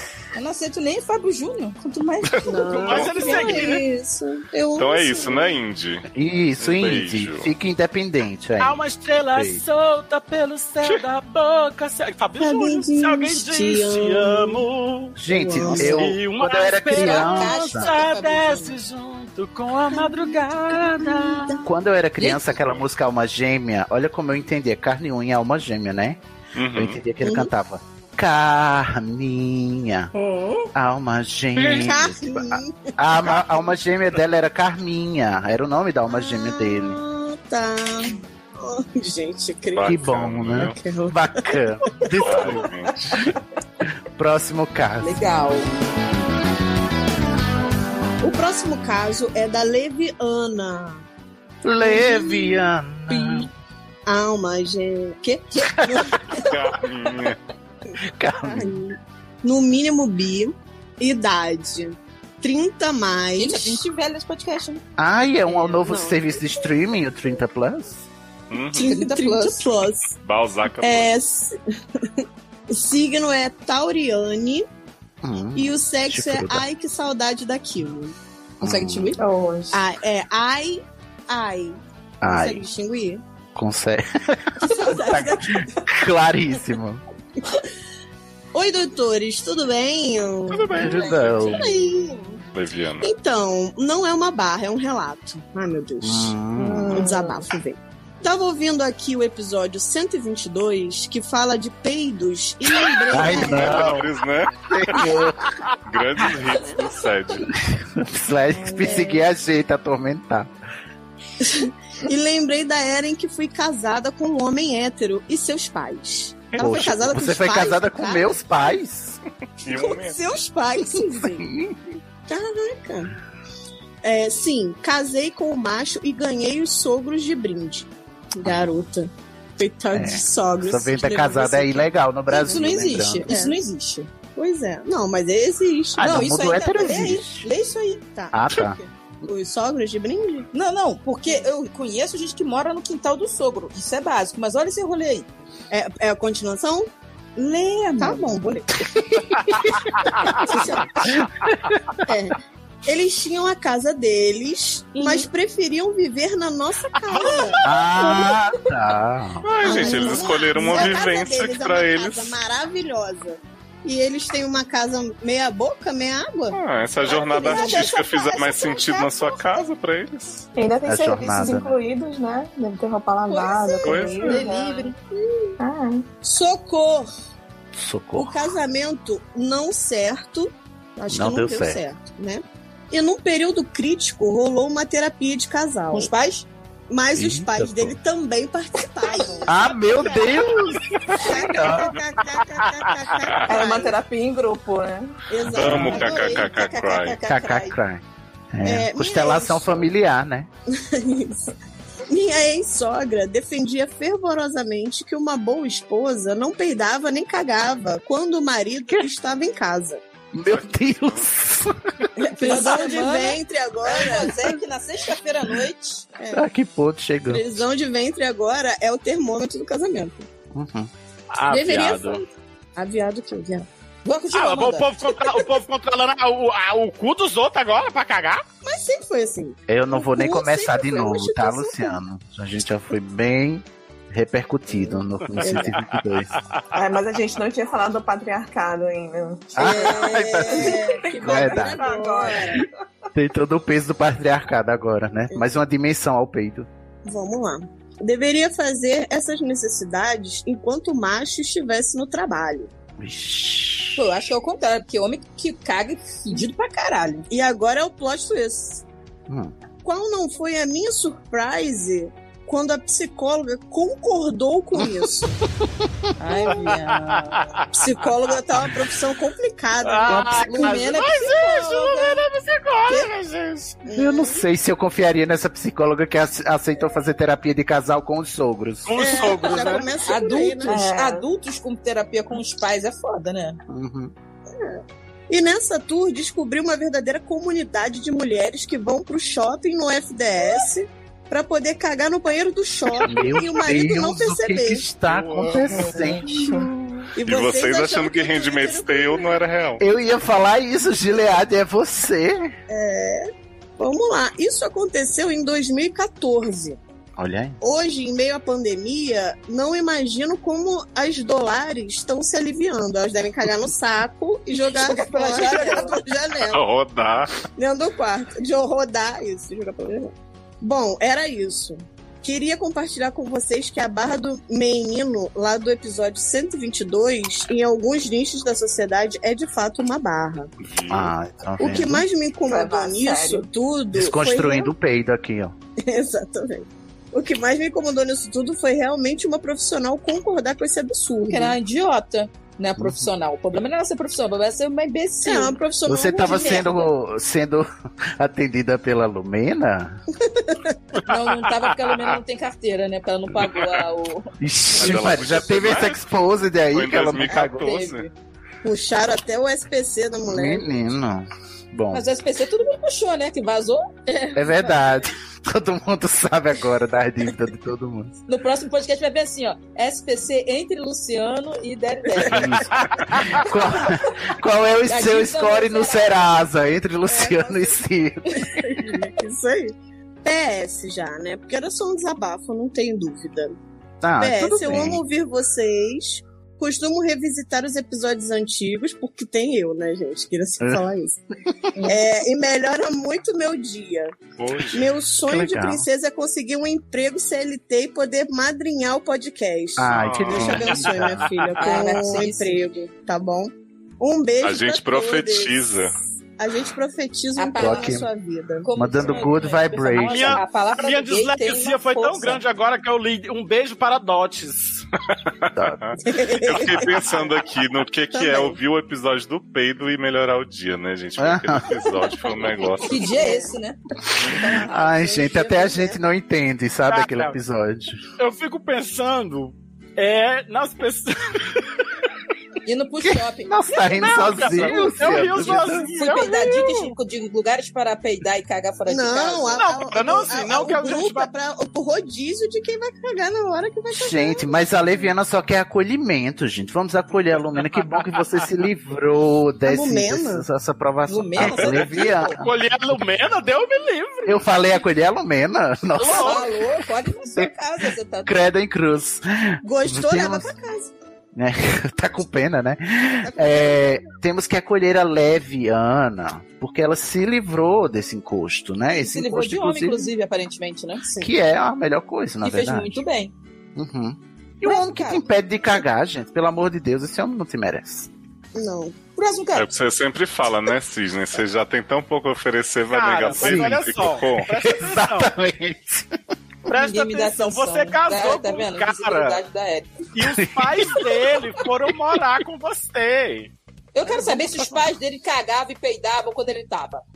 Eu não aceito nem Fábio Júnior, quanto mais. Não, mais ele ser gay, né? é isso. Eu Então é amo isso, né, Indy? Isso, Um Indy. beijo. Fique independente aí. Há uma estrela Sei. solta pelo céu da boca. Se... Fábio Alguém Júnior, se diz alguém diz te te amo. Gente, Nossa. eu e uma quando eu era esperança criança, criança- desce junto com a madrugada. quando eu era criança, aquela música Alma Gêmea, olha como eu entendia, carne e unha, alma gêmea, né? Eu Uhum. entendia que ele cantava Carminha, Oh. alma gêmea. Tipo, A, a- a alma gêmea dela era Carminha, era o nome da alma gêmea dele. Ah, tá. Oh, gente, creio. Bacana, bom, né? viu? que horror. Bacana. Desculpa. Ai, gente. Próximo caso. Legal. O próximo caso é da Leviana. Leviana. Alma, gente. Quê? Carminha. Carminha. No mínimo bi. Idade. Gente, 30 a a mais. gente velha esse podcast, né? Ai, é um novo Não. serviço de streaming, o 30 Plus? Uhum. 30 é plus. Tá plus. Balzac. É, s- o signo é Tauriane Hum. e o sexo é Chifruda. ai que saudade daquilo. Consegue Ah, diluir? Hoje. Ai, é ai, ai. Consegue Ai, distinguir? consegue. Que saudade daquilo. Tá Claríssimo. Oi, doutores, tudo bem? Tudo Ajudou. bem. Leviana. Então, não é uma barra, é um relato. Ai, meu Deus. Hum. Um desabafo, vem. Tava ouvindo aqui o episódio 122, que fala de peidos, e lembrei... Ai, não. Melhores, né? Grandes hits do SED. Slash perseguir a gente, atormentar. E lembrei da era em que fui casada com um homem hétero e seus pais. Ela foi Poxa, casada com Você os foi pais tá? casada do com cara? meus pais? E um Com momento. seus pais, Suzy. Caraca. É, sim, casei com o macho e ganhei os sogros de brinde. Garota. Coitado É, de sogros. Essa venda casada é ilegal no Brasil. Isso não existe. lembrando. Isso não existe. Pois é. Não, mas existe. Ah, não, não, isso mundo aí hétero tá- lê aí, existe. é Lê isso aí. Tá. Ah, tá. Os sogros de brinde? Não, não, porque eu conheço gente que mora no quintal do sogro. Isso é básico, mas olha esse rolê aí. É, é a continuação? Lê, amor. Tá bom, vou ler. É. Eles tinham a casa deles, mas preferiam viver na nossa casa. Ah, tá. Ai, gente, eles Ah, escolheram É uma a casa vivência deles que é pra uma eles. Casa maravilhosa. E eles têm uma casa meia boca, meia água. Ah, essa jornada Mas essa- artística essa- um fizer essa mais jornada- sentido na sua casa pra eles. Ainda tem A serviços jornada, né? incluídos, né? Deve ter roupa lavada, Pois é. comida. Delivery. Ah, Socorro! O Socorro. casamento não certo. Acho Não que deu não deu certo. certo. né? E num período crítico rolou uma terapia de casal. Com os pais? Mas os Eita, pais pô. dele também participavam. Ah, meu Deus! Era É uma terapia em grupo, né? Exato. Amo Adorei. kkkkkcry. KKK. É, É, Constelação isso. familiar, né? Isso. Minha ex-sogra defendia fervorosamente que uma boa esposa não peidava nem cagava quando o marido estava em casa. Meu Deus! Prisão Essa de semana- ventre agora. Zé, que na sexta-feira à noite. A que ponto chegou? Prisão de ventre agora é o termômetro do casamento. Uhum. Ah, Deveria viado. Aviado que eu viado. Vou continuar, Ah, o Amanda. povo, contra- o povo controlando a- o, a- o cu dos outros agora pra cagar? Mas sempre foi assim. Eu não vou nem Não sei começar que de foi uma novo, tá, instituição. Luciano? A gente já foi bem repercutido no, no 122. Ah, mas a gente não tinha falado do patriarcado ainda. Ai, tá É, que Verdade. bacana agora. Tem todo o peso do patriarcado agora, né? Mais uma dimensão ao peito. Vamos lá. Deveria fazer essas necessidades enquanto o macho estivesse no trabalho. Vixi. Pô, eu acho que é o contrário, porque homem que caga é fedido pra caralho. E agora é o plot twist. Hum. Qual não foi a minha surprise quando a psicóloga concordou com isso? Ai, minha. psicóloga tá uma profissão complicada. Ah, né? Lumena é psicóloga. Olha, gente. É. Eu não sei se eu confiaria nessa psicóloga que ace- aceitou fazer terapia de casal com os sogros. Com os sogros, É, já né? começa por aí, né? Adultos, É. adultos com terapia com os pais é foda, né? Uhum. E nessa tour descobri uma verdadeira comunidade de mulheres que vão pro shopping no FDS pra poder cagar no banheiro do shopping Meu e o marido Deus, não o que, que perceber. está Eu amo. acontecendo? E vocês achando que Handmaid's rendimento Tale não era real. Eu ia falar isso, Gilead, é você. Vamos lá. Isso aconteceu em 2014. Olha aí. Hoje, em meio à pandemia, não imagino como as dólares estão se aliviando. Elas devem cagar no saco e jogar Jogar pela fora, janela. pela janela. Rodar. dentro do quarto. De eu rodar isso, jogar pra janela. Bom, era isso. Queria compartilhar com vocês que a barra do menino, lá do episódio 122, em alguns nichos da sociedade, é de fato uma barra. Ah, tá O vendo? que mais me incomodou Vai lá, nisso sério. tudo. foi Desconstruindo o peido aqui, ó. Exatamente. O que mais me incomodou nisso tudo foi realmente uma profissional concordar com esse absurdo. Porque ela é uma idiota, Uhum. né? Profissional. O problema não é ela ser profissional, o problema é ser uma É, imbecil. uma profissional. Você estava de sendo, sendo atendida pela Lumena? Não, não tava porque a Lumena não tem carteira, né? Porque ela não pagou a, o. Ixi, Mas ela Maria, já podia teve ser essa mais? exposed Foi aí em que ela não 2014. pagou. Doze. Teve. Puxaram até o SPC da mulher. Menino. Bom, Mas o SPC todo mundo puxou, né? Que vazou. é verdade. Todo mundo sabe agora da dívida de todo mundo. No próximo podcast vai ver assim, ó. SPC entre Luciano e Derek. Ah, Isso. Qual, qual é o A seu dívida score do no Serasa É, entre Luciano e Ciro? Isso aí. PS já, né? Porque era só um desabafo, não tenho dúvida. Ah, tudo PS, eu bem. amo ouvir vocês. Costumo revisitar os episódios antigos, porque tem eu, né, gente? Queria só É. falar isso. É, e melhora muito meu dia. Hoje. Meu sonho de legal. princesa é conseguir um emprego CLT e poder madrinhar o podcast. Ai, que Deixa Deixa lindo. meu sonho, minha filha, com Ah, vai um ser isso. emprego, tá bom? Um beijo. A gente pra profetiza. todos. A gente profetiza um A pouco palavra- na sua vida. Como Mandando diz, good né, vibration. Minha- a palavra Minha do gay tem dislexia uma foi tão força. grande agora que eu li um beijo para Dotes. Eu fiquei pensando aqui no que, que é Também. ouvir o episódio do peido e melhorar o dia, né, gente? Porque aquele episódio foi um negócio. Que dia é esse, né? Ai, Então, gente, né? até a gente não entende, sabe, Ah, aquele não. episódio. Eu fico pensando é, nas pessoas. Indo pro shopping. Nossa, tá rindo sozinho. é um eu rio Luciano. sozinho. Fui peidar dicas de lugares para peidar e cagar fora de casa. Não, a, Não, a, não, assim, não o que a gente grupo vai- é pra, o rodízio de quem vai cagar na hora que vai cagar. Gente, mas a Leviana só quer acolhimento, gente. Vamos acolher a Lumena. Que bom que você se livrou desse, Lumena? dessa, dessa aprovação. Lumena? tá Ah, Leviana. Colher a Lumena, deu me livre. Eu falei acolher a Lumena. Nossa, Falou, pode ir na sua casa, você tá credo em cruz. Gostou, Tem leva uns- pra casa. tá com pena, né? É, temos que acolher a Leviana, porque ela se livrou desse encosto, né? Esse se livrou encosto, de homem, inclusive, aparentemente, né? Sim. que é a melhor coisa, na E fez verdade. muito bem. Uhum. E o homem que te impede de cagar, gente, pelo amor de Deus, esse homem não te merece. Não. Próximo É cara. o que você sempre fala, né, Cisne? Você já tem tão pouco a oferecer, vai Cara, negar mas sempre. olha Fico só. com. Presta atenção. Exatamente. Presta Ninguém me dá atenção, atenção. você casou Tá- tá com vendo? um cara Visibilidade da Erika. e os pais dele foram morar com você. Eu quero saber se os pais dele cagavam e peidavam quando ele tava.